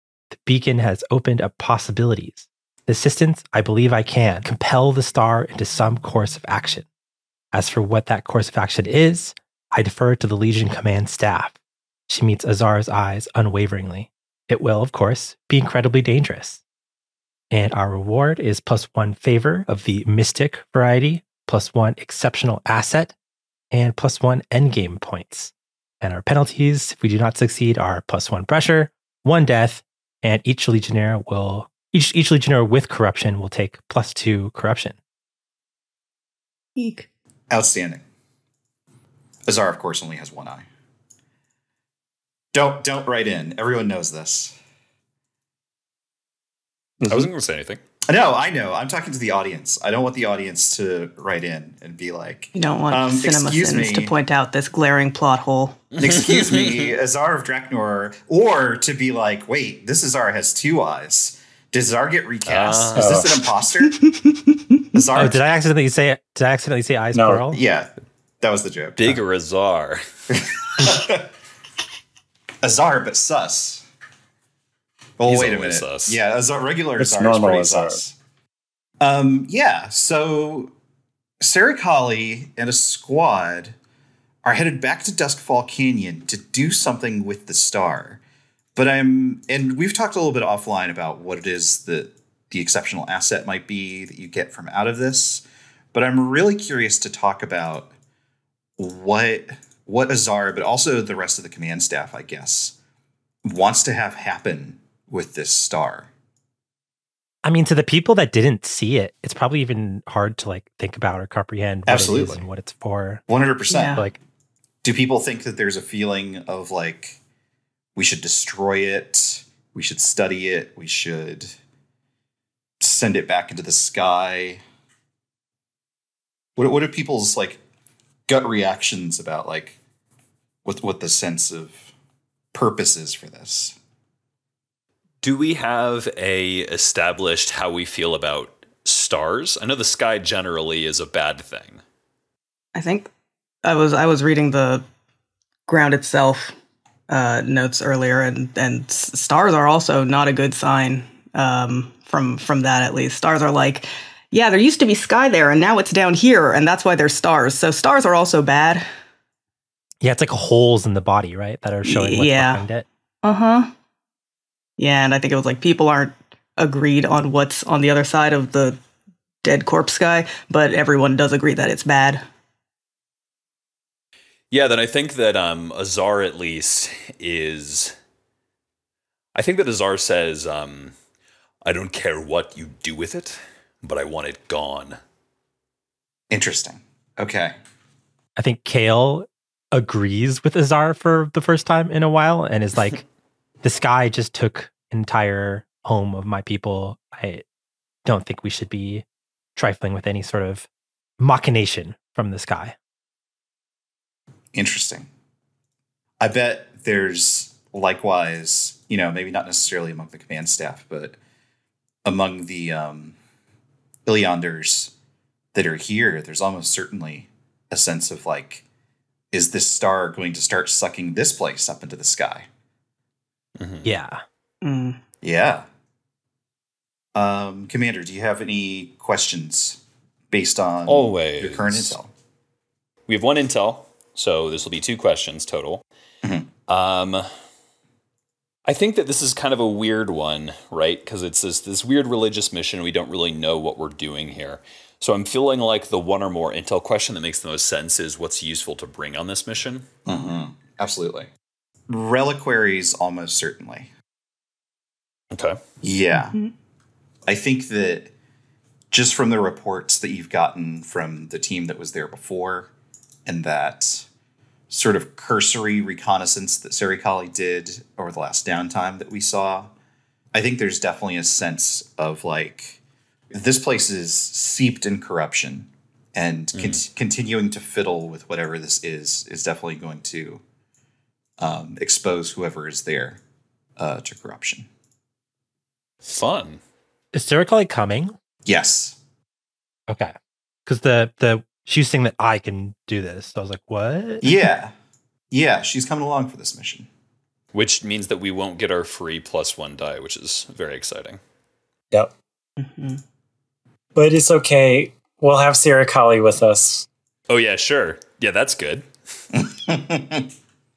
The beacon has opened up possibilities. The assistance, I believe I can, compel the star into some course of action. As for what that course of action is, I defer to the Legion command staff. She meets Azar's eyes unwaveringly. It will, of course, be incredibly dangerous. And our reward is plus one favor of the mystic variety, plus one exceptional asset, and plus one endgame points. And our penalties, if we do not succeed, are plus one pressure, one death, and each legionnaire will each each legionnaire with corruption will take plus two corruption. Eek. Outstanding. Azar, of course, only has one eye. Don't don't write in. Everyone knows this. I wasn't going to say anything. No, I know. I'm talking to the audience. I don't want the audience to write in and be like, "You don't want um, Cinema Sins to point out this glaring plot hole." Excuse me, Azar of Draknor, or to be like, "Wait, this Azar has two eyes. Does Azar get recast? Uh, Is this an imposter?" Azar. Oh, did I accidentally say? Did I accidentally say eyes no. plural? Yeah, that was the joke. Bigger Azar. Azar, but sus. Well, He's wait a minute. Sus. Yeah, as a regular it's Azar is pretty sus. Um, yeah, so Serikali and a squad are headed back to Duskfall Canyon to do something with the star. But I'm, and we've talked a little bit offline about what it is that the exceptional asset might be that you get from out of this. But I'm really curious to talk about what what Azar, but also the rest of the command staff, I guess, wants to have happen with this star. I mean, to the people that didn't see it, it's probably even hard to like think about or comprehend what Absolutely. it is and what it's for. One hundred percent. Like, do people think that there's a feeling of like we should destroy it, we should study it, we should send it back into the sky? What what are people's like gut reactions about like what what the sense of purpose is for this? Do we have a established how we feel about stars? I know the sky generally is a bad thing. I think I was I was reading the ground itself uh, notes earlier, and and stars are also not a good sign um, from from that at least. Stars are like, yeah, there used to be sky there, and now it's down here, and that's why they're stars. So stars are also bad. Yeah, it's like holes in the body, right, that are showing what's yeah. behind it. Uh huh. Yeah, and I think it was like people aren't agreed on what's on the other side of the dead corpse guy, but everyone does agree that it's bad. Yeah, then I think that um, Azar at least is. I think that Azar says, um, "I don't care what you do with it, but I want it gone." Interesting. Okay. I think Kale agrees with Azar for the first time in a while and is like, the sky just took entire home of my people. I don't think we should be trifling with any sort of machination from the sky. Interesting. I bet there's likewise, you know, maybe not necessarily among the command staff, but among the um, that are here, there's almost certainly a sense of like, is this star going to start sucking this place up into the sky? Mm-hmm. Yeah. Mm. Yeah. Um, Commander, do you have any questions based on Always. your current intel? We have one intel, so this will be two questions total. Mm-hmm. Um, I think that this is kind of a weird one, right? Because it's this, this weird religious mission. We don't really know what we're doing here. So I'm feeling like the one or more intel question that makes the most sense is what's useful to bring on this mission. Mm-hmm. Absolutely reliquaries almost certainly. Okay. Yeah. Mm-hmm. I think that just from the reports that you've gotten from the team that was there before and that sort of cursory reconnaissance that Serikali did over the last downtime that we saw, I think there's definitely a sense of like this place is seeped in corruption and mm. con- continuing to fiddle with whatever this is is definitely going to um, expose whoever is there uh, to corruption. Fun. Is Serikali coming? Yes. Okay. Because the the she was saying that I can do this. So I was like, what? Yeah. Yeah, she's coming along for this mission. Which means that we won't get our free plus one die, which is very exciting. Yep. Mm-hmm. But it's okay. We'll have Serikali with us. Oh yeah, sure. Yeah, that's good.